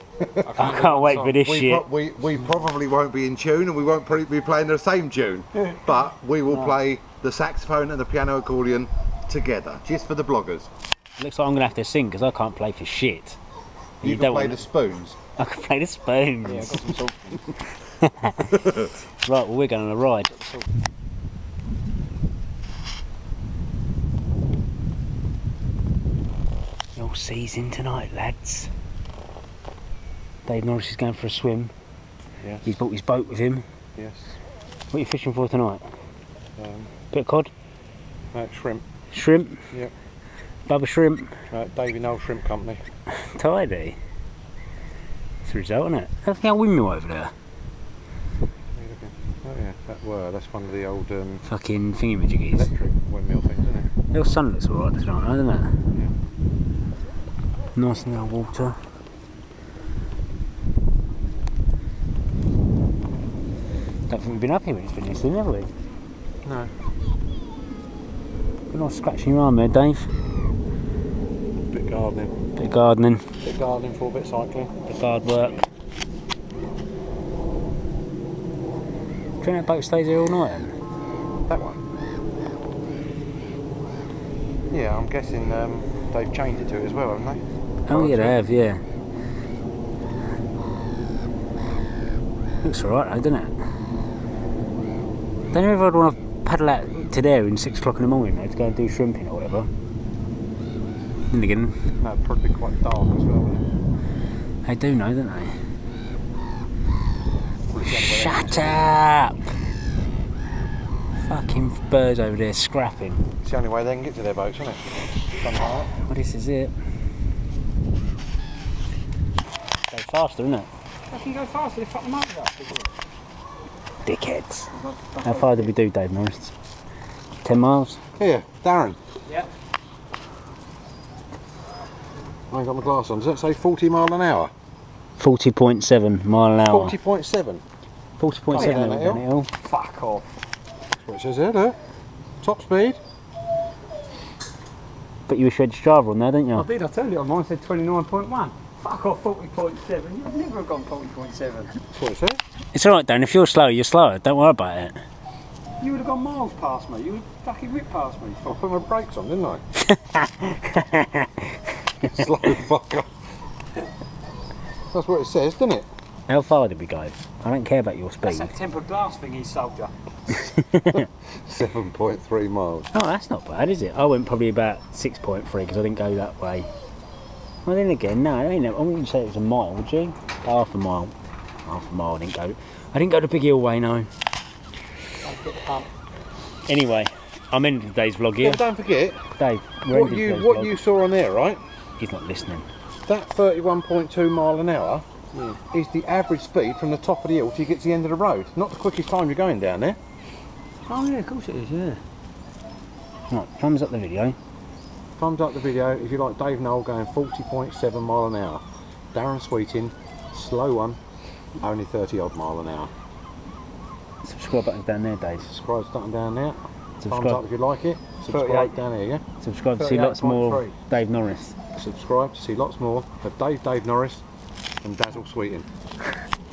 I can't wait for this We, shit. pro- we, we probably won't be in tune and we won't probably be playing the same tune, but we will play the saxophone and the piano accordion together, just for the bloggers. Looks like I'm gonna have to sing because I can't play for shit. You, can play want the spoons. I can play the spoons. Yeah, I've got some. Right, well we're going on a ride. You'll season tonight, lads. Dave Norris is going for a swim. Yes. He's brought his boat with him. Yes. What are you fishing for tonight? Um, Bit of cod? uh, shrimp. Shrimp? Yep. Bubba shrimp? Uh, Davy Knoll Shrimp Company. Tidy. It's a result, isn't it? Look how windmill over there. Oh yeah, that were. That's one of the old um, Fucking thingamajiggies. electric windmill things, isn't it? Your sun looks alright tonight, doesn't it? Yeah. Nice in the water. We've been happy when it's been this thing, have we? No. Been nice scratching your arm there, Dave. Bit gardening. Bit gardening, Bit gardening for a bit cycling. bit hard work. Do you think that boat stays here all night then? That one. Yeah, I'm guessing um, they've changed it to it as well, haven't they? Oh yeah, they have, yeah. Looks alright though, doesn't it? Don't you ever want to paddle out to there in six o'clock in the morning though, to go and do shrimping or whatever? Then again, No, it'd probably be quite dark as well. they do know, don't they? Shut up! Fucking birds over there scrapping. It's the only way they can get to their boats, isn't it? Something. Well, this is it. Go faster, isn't it? I can go faster, they fuck them up. Dickheads. How far did we do, Dave Norris? Ten miles? Here, Darren. Yeah. I ain't got my glass on. Does that say 40 mile an hour? 40.7 mile an hour. 40.7. 40.7 Yeah, that hill. Hill. Fuck off. That's what it says there, look. Top speed. But you were shred Strava on there, didn't you? I did, I turned it on mine, said 29.1. Fuck off 40.7. You'd never have gone 40.7. That's what it says. It's alright, Dan. If you're slow, you're slower. Don't worry about it. You would have gone miles past me. You would have fucking whipped past me. I put my brakes on, didn't I? Slow fuck off. That's what it says, doesn't it? How far did we go? I don't care about your speed. That's speed. that tempered glass thingy, he sold you. 7.3 miles. Oh, that's not bad, is it? I went probably about 6.3 because I didn't go that way. Well, then again, no, I, ain't, I wouldn't say it was a mile, would you? Half a mile. Half a mile, I didn't go. I didn't go to Big Hill Way, no. Anyway, I'm ending today's vlog here. but don't forget, Dave, what you, what vlog. you saw on there, right? He's not listening. That 31.2 mile an hour is the average speed from the top of the hill till you get to the end of the road. Not the quickest time you're going down there. Oh yeah, of course it is, yeah. Right, thumbs up the video. Thumbs up the video if you like Dave Knoll going 40.7 mile an hour. Darren Sweeting, slow one, only 30 odd mile an hour. Subscribe button down there, Dave. Subscribe button down there. Thumbs up if you like it. Subscribe 38. down here, yeah? subscribe to see lots more Dave Norris. Subscribe to see lots more of Dave Dave Norris and Dazzle Sweeting.